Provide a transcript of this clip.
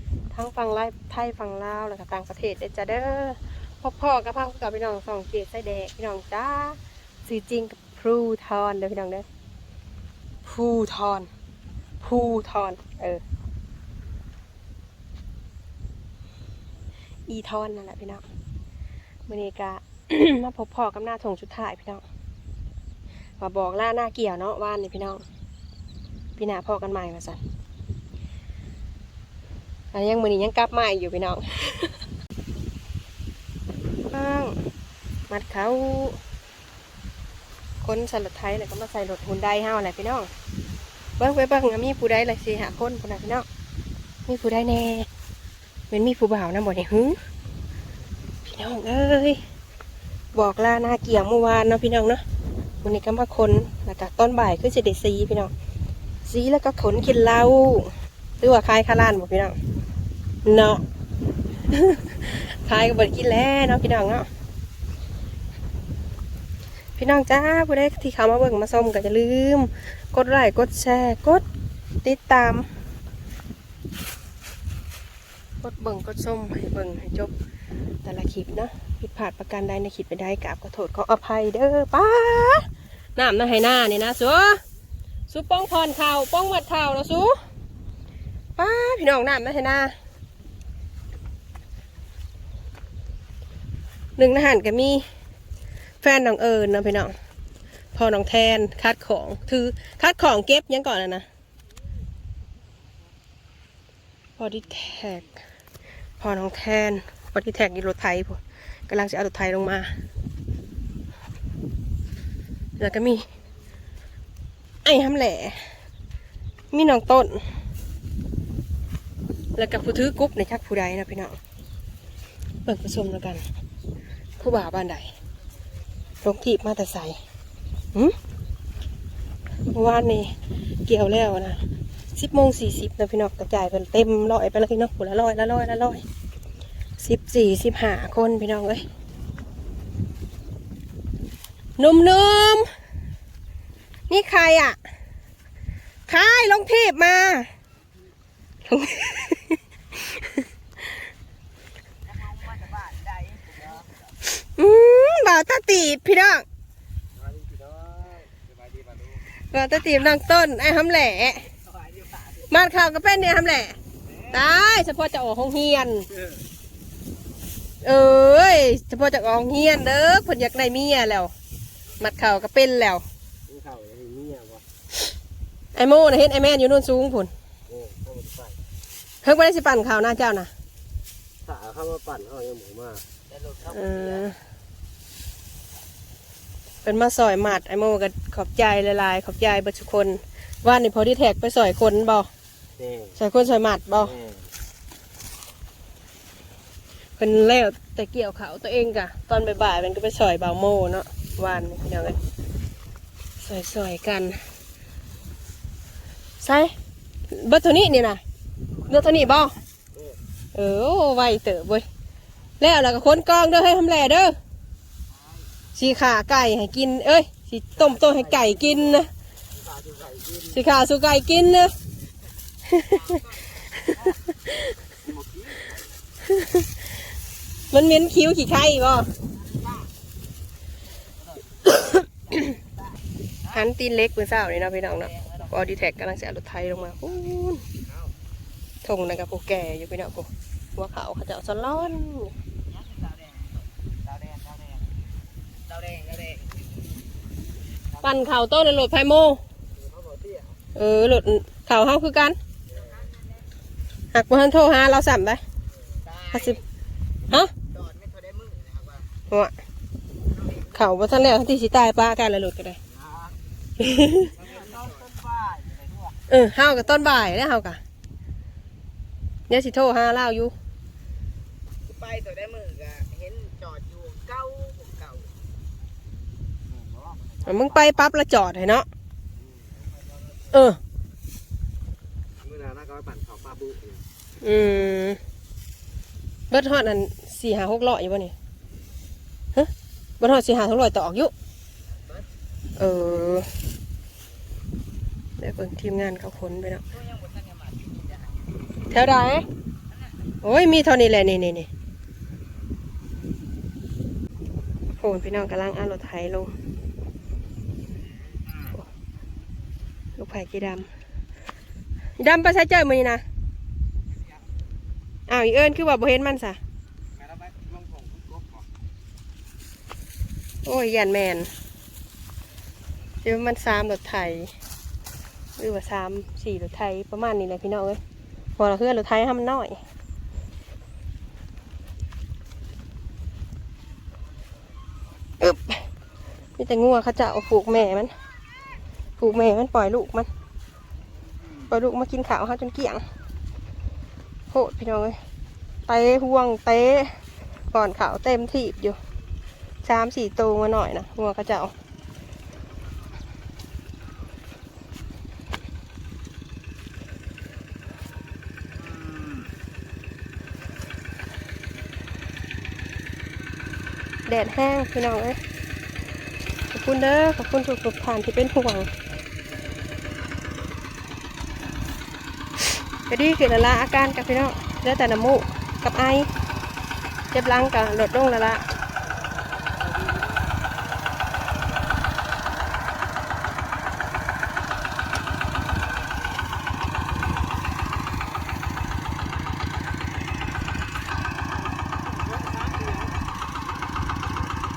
ทั้งฝั่งไลฟ์ไทยฝั่งลาวแล้วก็ต่างประเทศเด้จ้าเด้อพ่อพ่อกับพ่อกับพี่น้องสองเกตไส้แดงพี่น้องจ้าสื่อจริงกับพลูทอนเด้อพี่น้องเด้อพลูทอนพลูทอน เออ อีทอนนั่นแหละพี่น้องมื่อนี้กะมาพบพ่อกับหน้าทงชุดถ่ายพี่น้องมาบอกล่าหน้าเกี่ยวเนาะว่านนี่พี่น้องพี่หน้าพ่อกันใหม่มาสั่น อันยังมือนี้ยังกลับมาอยู่พี่น้องบ้างมัดเขาคนสลัดไทยแล้วก็มาใส่รถหุ่นได้ห้าวอะไรพี่น้องเบิ้งไปเบิ้งอะมีผู้ใดอะไรสิหาคนคนไหนะพี่น้องมีผู้ใดแน่เป็นมีผู้บ่าวนะบ่เนี่ยหึพี่น้องเอ้ยบอกลาหน้าเกี่ยงเมื่อวานเนาะพี่น้องเนาะวันนี้ก็มาคนแล้วก็ต้นบ่ายคือจะได้ซีพี่น้องสีแล้วก็ขนกินเหล้า หรือว่าคายคาลานบอกพี่น้องเนาะคายก็บดกินแล้วเนาะพี่น้องเนาะพี่น้องจ้าผู้ใดที่เขามาเบิ่งมาส้มก็จะลืม กดไลค์กดแชร์กดติดตาม กดเบิ่งกดส้มให้เบิ่งให้จบแต่ละคลิปเนาะผิดพลาดประการใดในคลิปไปได้กราบขอโทษขออภัยเด้อป้าน้ำน้ำให้หน้านี่นะสัวสูป้องพรข่าวป้องมัดข่าวแล้วสู ป้าพี่น้องน้ำนะเห็นนาหนึ่งทหารก็มีแฟนน้องเอิญนะพี่น้องพอน้องแทนคัดของถือคัดของเก็บยังก่อนนะนะพอดีแท็กพอน้องแทนพอดีแท็กยู่รถไทยพวกกำลังจะเอารถไทยลงมา แล้วก็มี ไอ้ห้ำแหล่มีน้องต้น แล้วกับผู้ถือกุ๊บในชักผู้ใดนะพี่น้องเปิดผสมแล้วกัน ผู้บ่าวบ้านใดลงทีบมาแต่ใส่หืมเมื่อวานนี้เกี่ยวแล้วนะสิบโมงสี่สิบนะพี่น้องกระจายเป็นเต็มร้อยไปเลยเนาะผู้ละร้อยละร้อยละร้อยสิบสี่สิบห้าคนพี่น้องเอ้ยหนุ่มๆ นี่ใครอะใครลงทีบมาลง อืมบ่าวตาตีบพี่น้องบ่าวตาตีบนางต้นไอ้หำแหล่มาดข่าวก็เป็นเนี่ยหำแหล่ตายเฉพาะจะออกห้องเฮียน เอ้ยเฉพาะจะออกห้องเฮียนเด้อเพิ่นอยากได้เมียแล้ว มัดข่าวก็เป็นแล้วเขาอย่างนี้อะวะไอโม่นะเห็นไอแม่นอยู่นู่นสูงผุนโอ้เขาไปเพิ่งไม่ได้สิปั่นข่าวหน้าเจ้านะถ้าเข้ามาปั่นเขายังหมูมากเออ เป็นมาสอยหมัดไอโม่ก็ขอบใจหลายๆขอบใจเบัทุกคนว่านี่พอที่แท็กไปสอยคนบ่เน่สอยคนสอยหมัดบ่เน่เป็นแล้วแต่เกี่ยวเขาวตัวเองกะ ตอนบ่ายๆมันก็ไปสอยเบาโม่เนาะวานนี่พี่น้องเอ้ยสอยสอยๆกันใช่เบิดเท่านี้นี่นะเลือกเท่านี้บ่เออไวเต๋อเว้ยแล้วแล้วก็คนกองเด้อให้ทำแหล่เด้อ สีขาไก่ให้กิน เอ้ยสีต้มต้มให้ไก่กินนะสีขาสูไก่กินนะมันเหม็นคิ้วขี้ไข่บ่หันตีนเล็กเป็นเศร้าเลยเนาะพี่น้องเนาะบอดีแท็กกำลังจะเอารถไทยลงมาอู้นทงนะครับพวกแก่อยู่พี่น้องพวกหัวเขาเขาจะเอาสล้อน ปั่นเข่าต้นในรถไฟโม เออรถเข่าเฮาคือกัน หักมาทันโทรหาเราสั่มได้ห้าสิบฮะหัวเข่าบ่ทันแล้วที่สิตายป้ากันแล้วรถก็ได้ เออเฮากับต้นบ่ายแล้วเฮากะเดี๋ยวสิโทรหาเล่าอยู่ ไปตัวได้มือกะเห็นจอดอยู่เก้าผมเก่า มึงไปปั๊บแล้วจอดให้เนาะเออเมื่อนั้นก็ไปปั่นเขาปลาบูอืมเบิดฮอดนั่นสี่หาหกร้อยอยู่ป่ะนี่ฮะเบิดฮอดสี่หาหกร้อยต่อออกยู่เออเดี๋ยวเบิ่งทีมงานเขาค้นไปเนาะแถวใดโอ้ยมีเท่านี้แหละนี่นี่นี่โอ้ยพี่น้องกำลังเอานรถไถลงโอ้ ลูกไผ่กีดำดำไปใช้เจอมือนี่นะอ้าวอีเอิญคือว่าบ่เห็นมันซะโอ้ยยันแมนเดี๋ยวมันสามรถไถหรือว่าสามสี่รถไถประมาณนี้แหละพี่น้องเอ้ยพอเราเพื่อนรถไถให้มันน้อยอึบมีแต่งัวเขาจะเอาผูกแม่มัน ผูกแม่มันปล่อยลูกมัน ปล่อยลูกมากินข้าวเขาจนเกลี้ยงโหดพี่น้องเลยเตะห่วงเตะก่อนขาวเต็มทีบอยู่สามสี่ตัวมาหน่อยนะงัวเขาจะเอาแดดแห้งพี่น้องเอ้ยขอบคุณเด้อขอบคุณทุกๆท่านที่เป็นห่วง ก็ดีขึ้นละละอาการกับพี่น้องเหลือแต่น้ำมูกกับไอ เจ็บหลังกับลดลงละละ